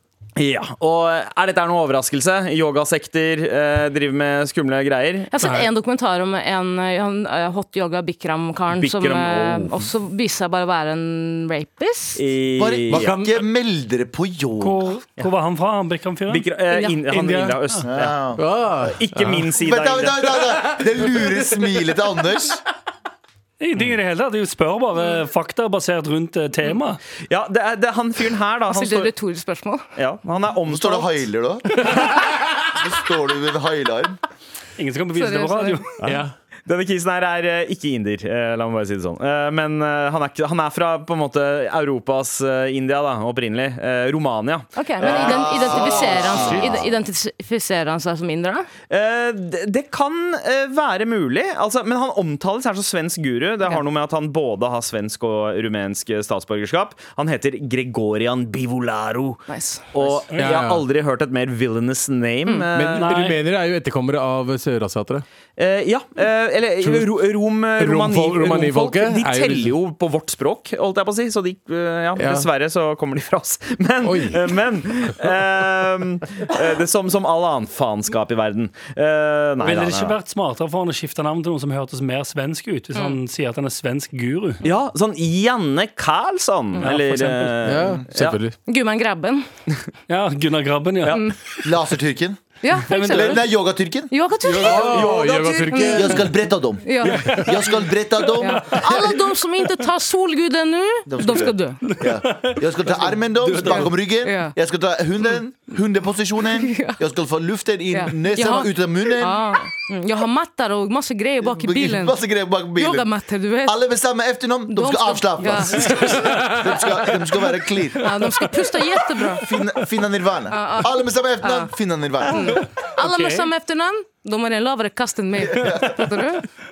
Ja, Og eh, er dette noen overraskelse? Yogasekter eh, driver med skumle greier. Jeg har sett en dokumentar om en eh, han, eh, hot yoga bikram-karen som eh, Bikram, oh. også viste seg bare å være en rapist. I- Bare Hva kan- ikke meld dere på yoga. Hvor, hvor var han fra, han Bikram-fyren? Bikra, eh, in, han India. Indra Øst. Ja. Ja. Ah. Ikke min side Vent, da, av vent, da, Indra. vent, da. Det lure smilet til Anders. Ingenting i det hele tatt. De spør bare fakta basert rundt eh, tema. Ja, det er, det er han fyren her, da. Han, Stilte står, et retorisk spørsmål. ja, han er Nå står du og omtalt. hailer, da. Nå står du med en hailarm. Ingen som kan bevise det på Sorry, radio. Ja. Denne kisen her er eh, ikke inder, eh, la meg bare si det sånn. Eh, Men eh, han er, ikke- han er fra på en måte Europas eh, India, da, opprinnelig. Eh, Romania. Ok, Men ident identifiserer, han, ide- identifiserer han seg som indre? da? Eh, Det det kan eh, være mulig, altså, men han omtales her som svensk guru. Det har noe med at han både har svensk og rumensk eh, statsborgerskap. Han heter Gregorian Bivolaro. Nice. Og jeg Ja, har ja. aldri hørt et mer villainous name. eh, Men Nei. rumenere er jo etterkommere av sørasiatere. Eh, ja, eh, eller Tror- ro, rom, eh, romani, Romfol- romfolk. romanifolket De er jo teller liksom- jo på vårt språk, holdt jeg på å si. Så de, eh, ja, Ja. dessverre så kommer de fra oss. Men, Oi. eh, men eh, eh, det, Som, som all annen faenskap i verden. Eh, nei, Ville da, det ikke nei, da. vært smartere for han å skifte navn til noen som hørtes mer svensk ut, hvis han sier at han er svensk guru? Ja, sånn Janne Karlsson, for eller eksempel. eh, Ja, selvfølgelig. Gummen Grabben. Ja, Gunnar Grabben, ja. Lasertyrken. Ja, for men eksempel. Nei, yogatyrken. Yogatyrken. Jeg skal brette dem. Ja. Jeg skal brette dem. Ja. Alle de som ikke tar solguden nå, De de skal skal dø. Ja. Jeg skal ta armen deres bakom ryggen. Ja. Jeg skal ta hunden, hundeposisjonen. Jeg skal få luften i Ja. nesen Jaha. og ut av munnen. Ah. Mm, Jeg har matter og masse greier bak i bilen. Masse greier bak bilen. Yogamatter, du vet. Alle med samme etternavn, de skal avslappes. De, skal- de skal være clear. Ja. Ja, de skal puste kjempebra. Finne, finne nirvana. Alle med samme etternavn, finne nirvana. Alle med samme etternavn, de har en lavere kast enn meg. Fattar du?